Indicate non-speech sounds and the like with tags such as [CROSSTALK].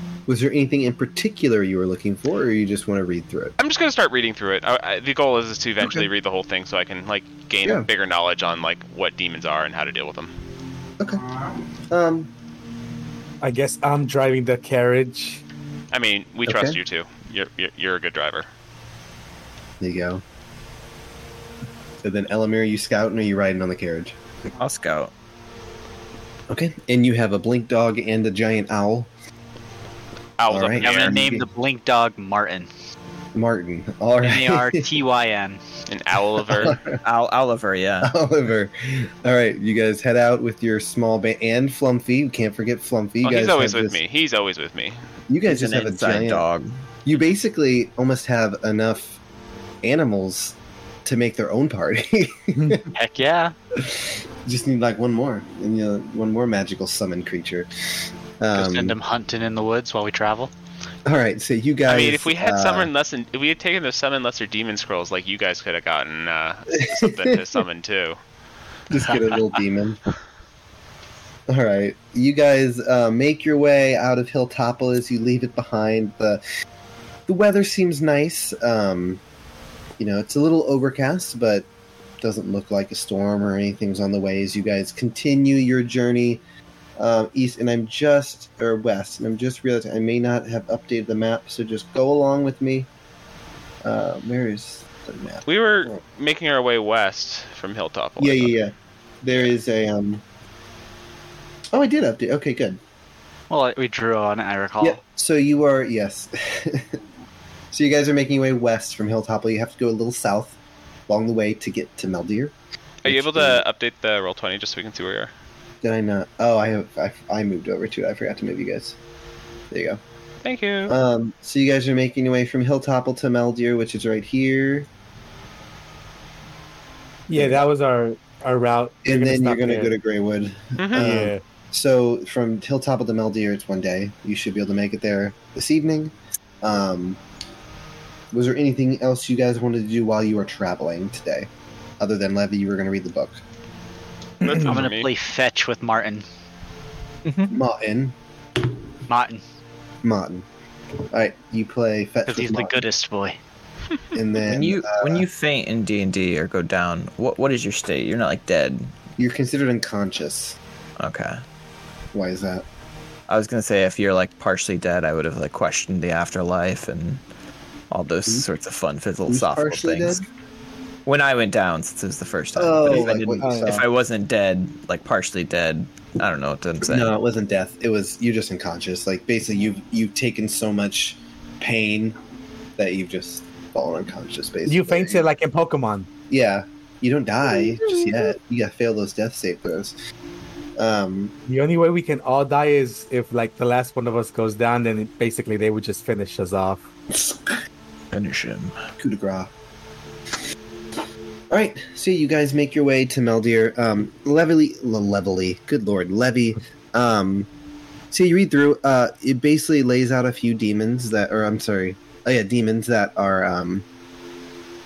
Was there anything in particular you were looking for, or you just want to read through it? I'm just gonna start reading through it. I, I, the goal is, is to eventually Okay. read the whole thing so I can like gain Yeah. a bigger knowledge on like what demons are and how to deal with them. Um, I guess I'm driving the carriage. I mean, we trust Okay. you too. You're, you're you're a good driver. there you go. So then, Elamir, you scouting, or are you riding on the carriage? I'll scout. Okay. And you have a blink dog and a giant owl, Owls All up right. in the I'm air. gonna name the blink [LAUGHS] dog Martin. Martin. All M A right. R T Y N. An owl of her. Al- Oliver, [LAUGHS] yeah. Oliver. All right, you guys head out with your small band and Flumpy. You can't forget Flumpy. [LAUGHS] You Oh, guys he's always have with this- me. He's always with me. You guys He's an just have a inside giant dog. you basically almost have enough animals to make their own party. [LAUGHS] you Heck yeah. just need like one more, and you know, one more magical summon creature. Go Um, send him hunting in the woods while we travel. all right, so you guys. I mean, if we had uh, summon lesson, if we had taken those summon lesser demon scrolls, like you guys could have gotten uh, something [LAUGHS] to summon too. just get a little demon. All right, you guys uh, make your way out of Hilltopple as you leave it behind. the The weather seems nice. Um, you know, it's a little overcast, but doesn't look like a storm or anything's on the way as you guys continue your journey um, east. And I'm just or west, and I'm just realizing I may not have updated the map, so just go along with me. Uh, where is the map? We were making our way west from Hilltop. Yeah, yeah, yeah. There is a um. Oh, I did update. Okay, good. Well, we drew on it, I recall. Yeah. So you are yes. [LAUGHS] so you guys are making your way west from Hilltopple. You have to go a little south along the way to get to Meldir. Are you able to update the roll twenty just so we can see where we are? Did I not? Oh, I have. I, I moved over to it. I forgot to move you guys. There you go. Thank you. Um, so you guys are making your way from Hilltopple to Meldir, which is right here, Yeah, that was our our route. We're and then you're stop going to there. go to Greywood. Mm-hmm. Mhm. um, yeah. So from Hilltop of the Meldir, it's one day. You should be able to make it there this evening. Um, was there anything else you guys wanted to do while you were traveling today, other than Levy? You were going to read the book. That's I'm for gonna me. play fetch with Martin. Mm-hmm. Martin, Martin, Martin. All right, you play fetch because with he's the Martin, goodest boy. and then uh, When you when you faint in D and D or go down, what what is your state? You're not like dead. you're considered unconscious. Okay. Why is that? I was gonna say if you're like partially dead, I would have like questioned the afterlife and all those Who's- sorts of fun Hmm? Who's philosophical partially things. dead? When I went down, since it was the first time, Oh, but if, I like what didn't, you saw. if I wasn't dead, like partially dead, I don't know what I'm saying. No, it wasn't death. It was you're just unconscious. Like basically, you've you've taken so much pain that you've just fallen unconscious. Basically, You fainted like Mm-hmm. in Pokemon. Yeah, you don't die just yet. You gotta fail those death save throws. Um, The only way we can all die is if like the last one of us goes down, then it- basically they would just finish us off. Finish him. coup de grace. All right, so you guys make your way to Meldir. Um, Levely, Le- Levely, good lord, Levy. Um, so you read through. Uh, it basically lays out a few demons that, or I'm sorry, oh yeah, demons that are um,